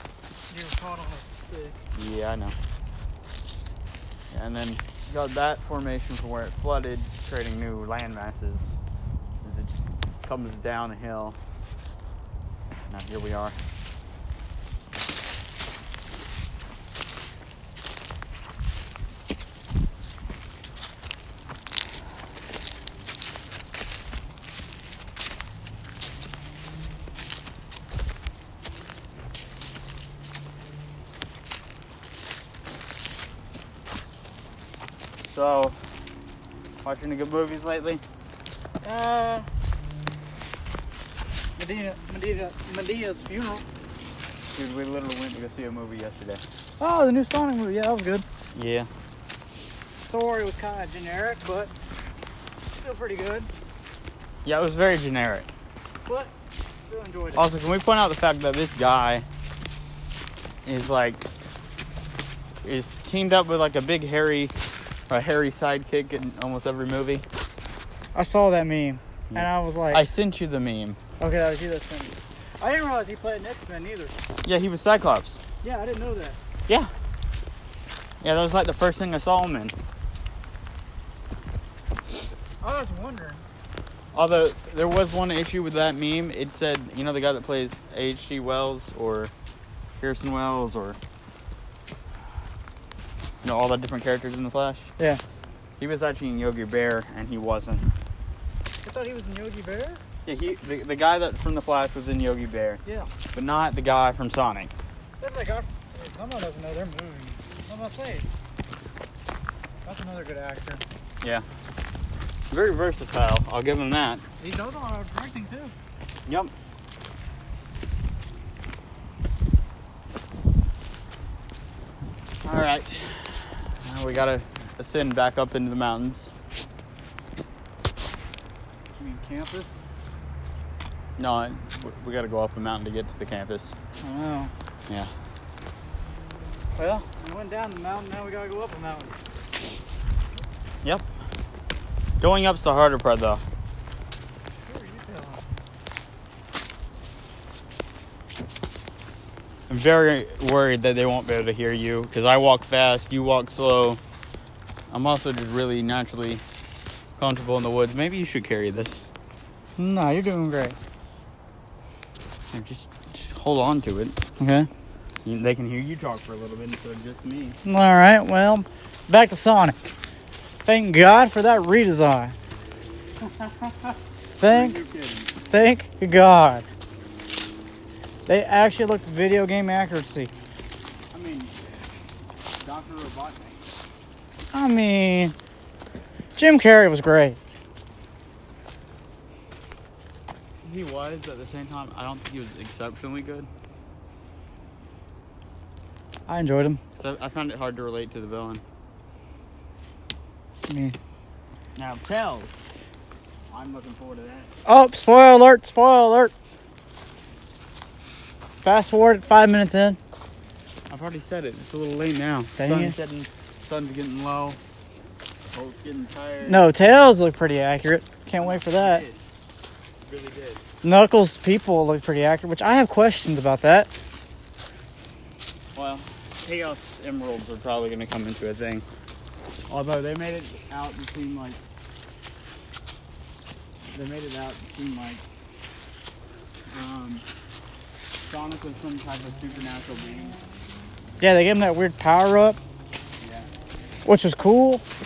There you go. You were caught on a stick. Yeah, I know. And then got that formation from where it flooded, creating new land masses. As it comes down a hill. Now here we are. So, watching any good movies lately? Uh, Medina, Medina, Medea's funeral. Dude, we literally went to go see a movie yesterday. Oh, the new Sonic movie. Yeah, that was good. Yeah. Story was kind of generic, but still pretty good. Yeah, it was very generic. But still enjoyed it. Also, can we point out the fact that this guy is like is teamed up with like a big hairy, a hairy sidekick in almost every movie? I saw that meme, and Yeah. I was like, I sent you the meme. okay, that was you that sent me. I didn't realize he played an X-Men either. Yeah, he was Cyclops. Yeah, I didn't know that. Yeah. Yeah, that was like the first thing I saw him in. Oh, I was wondering. Although there was one issue with that meme. It said, you know, the guy that plays H.G. Wells or Harrison Wells or you know all the different characters in the Flash. Yeah. He was actually in Yogi Bear, and he wasn't. I thought he was in Yogi Bear. Yeah, he the, the guy that from the Flash was in Yogi Bear, Yeah. but not the guy from Sonic. That's like our, someone doesn't know their movie. What am I saying? That's another good actor. Yeah. Very versatile. I'll give him that. He knows a lot of directing too. Yep. All right. Now we gotta ascend back up into the mountains. You mean campus? No, I- we- we gotta go up the mountain to get to the campus. I don't know. Yeah. Well, we went down the mountain. Now we gotta go up a mountain. Yep. Going up's the harder part, though. Who are you telling? I'm very worried that they won't be able to hear you because I walk fast, you walk slow. I'm also just really naturally comfortable in the woods. Maybe you should carry this. No, you're doing great. Here, Just, just hold on to it. Okay. You- They can hear you talk for a little bit instead of just me. All right. Well, back to Sonic. Thank God for that redesign. Thank, thank God. They actually looked video game accuracy. I mean, Dr. Robotnik. I mean, Jim Carrey was great. He was, but at the same time, I don't think he was exceptionally good. I enjoyed him. So I found it hard to relate to the villain. I mean, Now, tell. I'm looking forward to that. oh, spoiler alert! Spoiler alert! Fast forward five minutes in. I've already said it. It's a little late now. Dang sun's it. setting, sun's getting low. Colt's getting tired. No, tails look pretty accurate. Can't wait for that. It really did. Knuckles people look pretty accurate, which I have questions about that. Well, Chaos Emeralds are probably going to come into a thing. Although they made it out and seem like they made it out and seem like um, Sonic was some type of supernatural being. Yeah, they gave him that weird power up, Yeah. which was cool.